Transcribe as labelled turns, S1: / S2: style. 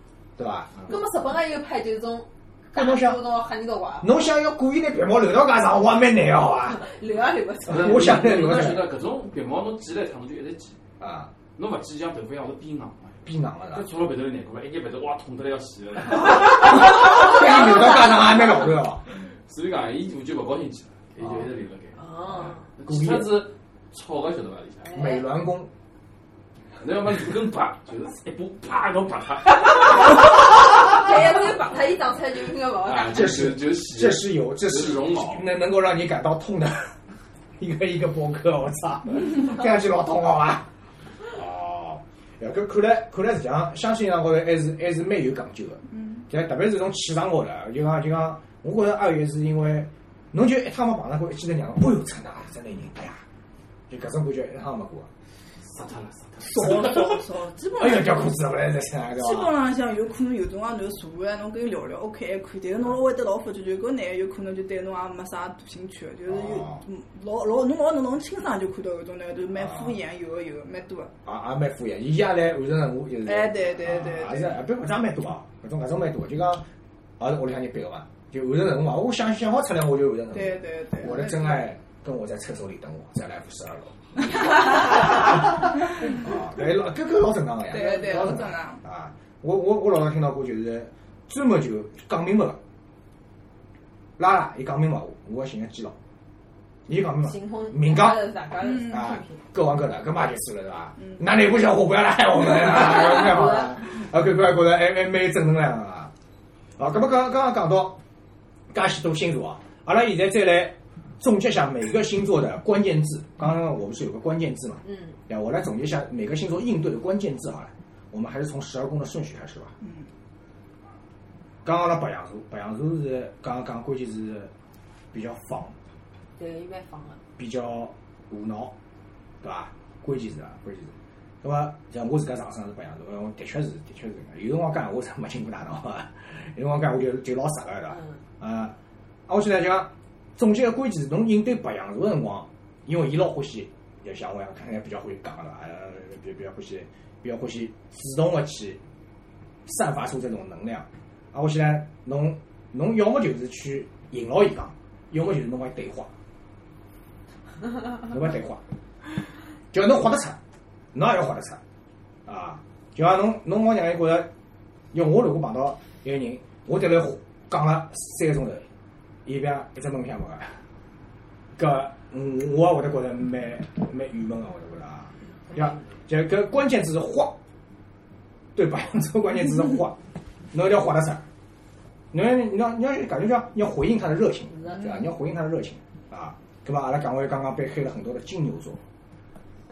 S1: 对伐？
S2: 啊
S3: 葛么日本个一个派就是种，
S1: 搿侬想
S3: 搿种黑人的话，
S1: 侬想要故意拿鼻毛留到介长，我也蛮难哦啊！
S3: 留也留勿住。
S1: 我想
S2: 侬
S1: 那留
S2: 侬
S1: 下
S2: 晓
S1: 来
S2: 得搿种鼻毛侬剪了一趟，侬就一直剪，
S1: 啊，
S2: 侬勿剪像头发一样会变硬嘛。
S1: 变硬 了
S2: 搿
S1: 是
S2: 戳了鼻头就难过了，一眼鼻头哇痛得来要死了。
S1: 吧？故意留到介长也蛮老的哦。
S2: 所以讲，伊我就勿高兴去了，伊就一直留辣盖。啊
S3: 哦，
S1: 故
S2: 其
S1: 意
S2: 他是草个晓得伐？里向，
S1: 美
S3: 哎，
S1: 銮宫，
S2: 侬要么是根拔，就是一把啪一道拔它。
S3: 对呀，侬要白脱伊长出来就应该勿好
S2: 啊，
S3: 打。
S2: 这是就是洗
S1: 这是有这
S2: 这
S1: 是
S2: 是绒毛
S1: 能能够让你感到痛的一个一个博客，我操， 这样就老痛了啊！哦，呀，搿看来看来实际上相亲上高头还是还是蛮有讲究的。
S4: 嗯，
S1: 就特别是从气场高头，就讲就讲，我觉着二月是因为，侬就一趟没碰上过，一记头让人，哎哟，真的啊，真的人，哎呀，就搿种感觉一趟没过。
S2: 杀脱了，杀脱了。
S4: 少少少，基本
S1: 哎
S4: 上
S1: 哟，条裤子勿来在身上，
S4: 基
S1: 对
S4: 本
S1: 伐？
S4: 上像有可能有种啊，侬坐下来侬跟伊聊聊，OK 还可以，但是侬会得老发觉，就搿男个有可能就对侬也没啥大兴趣，就是有
S1: 哦
S4: 嗯老老侬老侬侬清爽就看到搿种男的，就是蛮敷
S1: 哦
S4: 衍，有个有个蛮多的。
S1: 啊，也蛮敷衍，伊也来完成任务，就是。
S4: 哎对对对
S1: 啊也是，别搿种蛮多啊，搿种搿种蛮多，就讲，也是屋里向人逼个嘛，就完成任务啊嘛，我想想好出来我就完成任务。
S4: 对对对，
S1: 我的真爱跟我在厕所里等我，在来福 十二楼。啊，对，老，搿个老正常个呀，
S4: 对对
S1: 老
S4: 老
S1: 正
S4: 正
S1: 常
S4: 常
S1: 啊。我我我老早听到过，就是专门就讲明白个。拉拉伊讲明白我，我要寻个基佬，伊讲明白，
S3: 形同
S1: 明讲
S3: 大家是
S1: 啊
S3: 品，
S1: 各玩各的，搿嘛结束了是伐？那内部小伙不要来害我们啊，搿蛮好了，啊，搿搿觉着还还蛮正能量个啊。好，搿么刚刚刚讲到介许多星座啊，阿拉现在再来总结一下每个星座的关键字。刚刚我不是有个关键字嘛？
S3: 嗯，
S1: 对吧，我来总结一下每个星座应对的关键字好了。我们还是从十二宫的顺序开始吧。嗯。刚刚阿拉白羊座，白羊座是刚刚讲关键是比较放，
S3: 对，一般放的。
S1: 比较无脑，对伐？关键是啊，关键是。那么像我自家上身是白羊座，呃我的确是的确是搿样。有辰光讲闲话是没经过大脑啊， 有辰光讲我就就老实个，对伐？啊，啊，我现在讲总结个关键是，侬应对白羊座个辰光，因为伊老欢喜，就像我一样，看起来比较欢喜讲个啦，呃，比比较欢喜，比较欢喜主动个去散发出这种能量。啊，我现在侬侬要么就是去引牢伊讲，要么就是侬帮伊对话，侬帮伊对话，就侬豁得出，侬也要豁得出，啊，就像侬侬往让伊觉着，要我如果碰到一个人，我对来讲了三个钟头，伊别一只梦想没个，啊搿嗯我也会得觉着蛮蛮郁闷个，我会得觉着啊，对伐？就搿关键词是豁，对吧？这个关键词是豁，侬一定要豁得出。你要你要你要感觉到要回应他的热情，对吧？你要回应他的热情啊。对吧？阿拉岗位刚刚被黑了很多的金牛座，